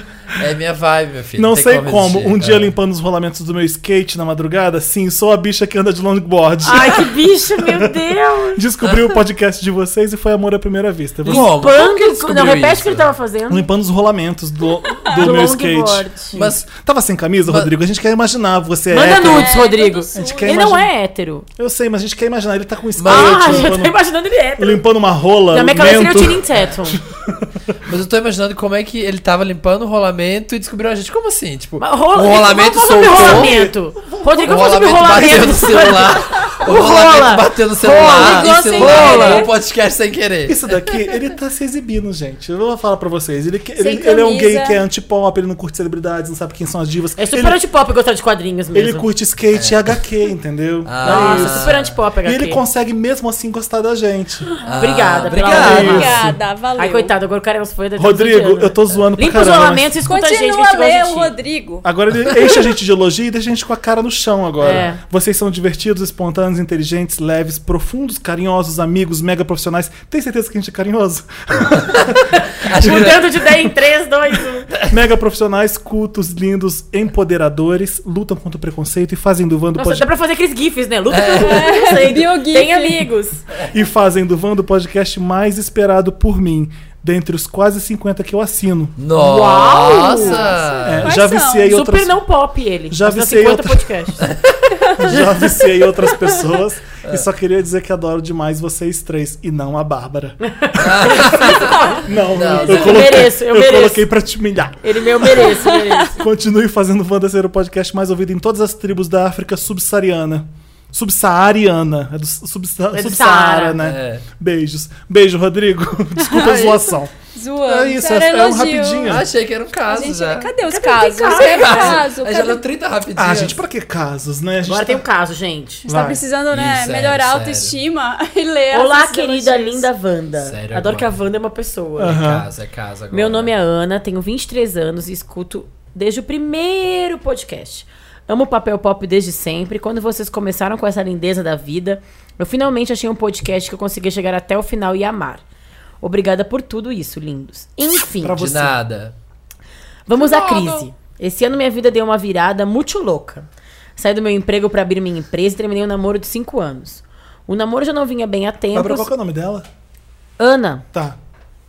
É minha vibe, meu filho. Não tem sei como. resistir. Um dia Ah. limpando os rolamentos do meu skate na madrugada, sim, sou a bicha que anda de longboard. Ai, que bicho, meu Deus! Descobri o podcast de vocês e foi amor à primeira vista. Vocês- Como? Como que ele Pando. Não, descobriu repete isso? né? o que ele tava fazendo. Limpando os rolamentos do, do Do meu Um skate. Mas Tava sem camisa, Mas- Rodrigo? A gente quer imaginar. Você é. Manda hétero. nudes, Rodrigo. tudo gente sujo. quer Ele não é hétero. Eu sei, mas a gente quer imaginar. Ele tá com skate, Ah, já tô limpando, imaginando ele hétero. limpando uma rola. Na minha cabeça ele é o mento. Tinin Teton. Mas eu tô imaginando como é que ele tava limpando o rolamento e descobriu a gente. Como assim? Tipo, Mas rola- o rolamento vamos falar soltou. sobre rolamento. Rodrigo, O vamos falar sobre rolamento bateu no rolamento. celular. O O rola. rolamento bateu no celular. ligou e o sem celular querer. ligou o podcast sem querer. Isso daqui, ele tá se exibindo, gente. Eu vou falar pra vocês. Ele, que- ele, Sem ele é um camisa. gay que é anti-pop, ele não curte celebridades, não sabe quem são as divas. É super ele, antipop gostar de quadrinhos mesmo. ele curte skate e HQ, entendeu? Ah, Nossa, super antipop, e HQ. ele consegue mesmo assim gostar da gente. Obrigada, pela Ah, obrigado. aula. Obrigada, valeu. Ai, coitado, agora o cara é uns foi da Rodrigo, eu tô zoando pra Limpa os caramba. rolamentos e escuta a gente que a Continua a gente ler gosta o de ti. Rodrigo. Agora ele enche a gente de elogio e deixa a gente com a cara no chão agora. É. Vocês são divertidos, espontâneos, inteligentes, leves, profundos, carinhosos, amigos, mega profissionais. Tem certeza que a gente é carinhoso? Acho que Mudando de 10 em um. 3, 2, 1. mega profissionais, cultos, lindos, empoderadores, lutam contra o preconceito e fazem do Vando Nossa, dá podcast. pra fazer aqueles GIFs, né? Luta É. pelo preconceito. biogif. Tem amigos. E fazem do Vando podcast mais esperado por mim, dentre os quase 50 que eu assino. Nossa! É, Quais já são? viciei Super outras não pop ele. Já Fazendo viciei 50 outra- podcasts. já viciei outras pessoas e só queria dizer que adoro demais vocês três e não a Bárbara. não, Não, eu, não. coloquei, Eu mereço, eu eu mereço. coloquei pra te humilhar. Ele é meu mereço, mereço. Continue fazendo o Wanda ser o podcast mais ouvido em todas as tribos da África subsaariana. Subsaariana. É do subsa É do Subsaara, Saara. né? É. Beijos. Beijo, Rodrigo. Desculpa a É zoação. Zoando. É isso, era é- é um elogio. rapidinho. Achei que era um caso Gente, já. cadê os casos? é caso? Cadê Caso. caso? Aí Cadê- já deu 30 rapidinho. Ah, gente, pra que casos, né? A gente Agora tá- tem um caso, gente. A gente tá Vai. precisando, né, Isso, é, melhorar a sério. autoestima e ler Olá, essas querida elogios. linda Wanda. Sério Adoro agora. que a Wanda é uma pessoa. Ah. É Aham. caso, é caso agora. Meu nome é Ana, tenho 23 anos e escuto desde o primeiro podcast. Amo o papel pop desde sempre. Quando vocês começaram com essa lindeza da vida, eu finalmente achei um podcast que eu consegui chegar até o final e amar. Obrigada por tudo isso, lindos. Enfim, Pra De você. nada. vamos à Logo. crise. Esse ano minha vida deu uma virada muito louca. Saí do meu emprego pra abrir minha empresa e terminei um namoro de 5 anos. O namoro já não vinha bem há Bárbara, tempos. qual que é o nome dela? Ana, Tá.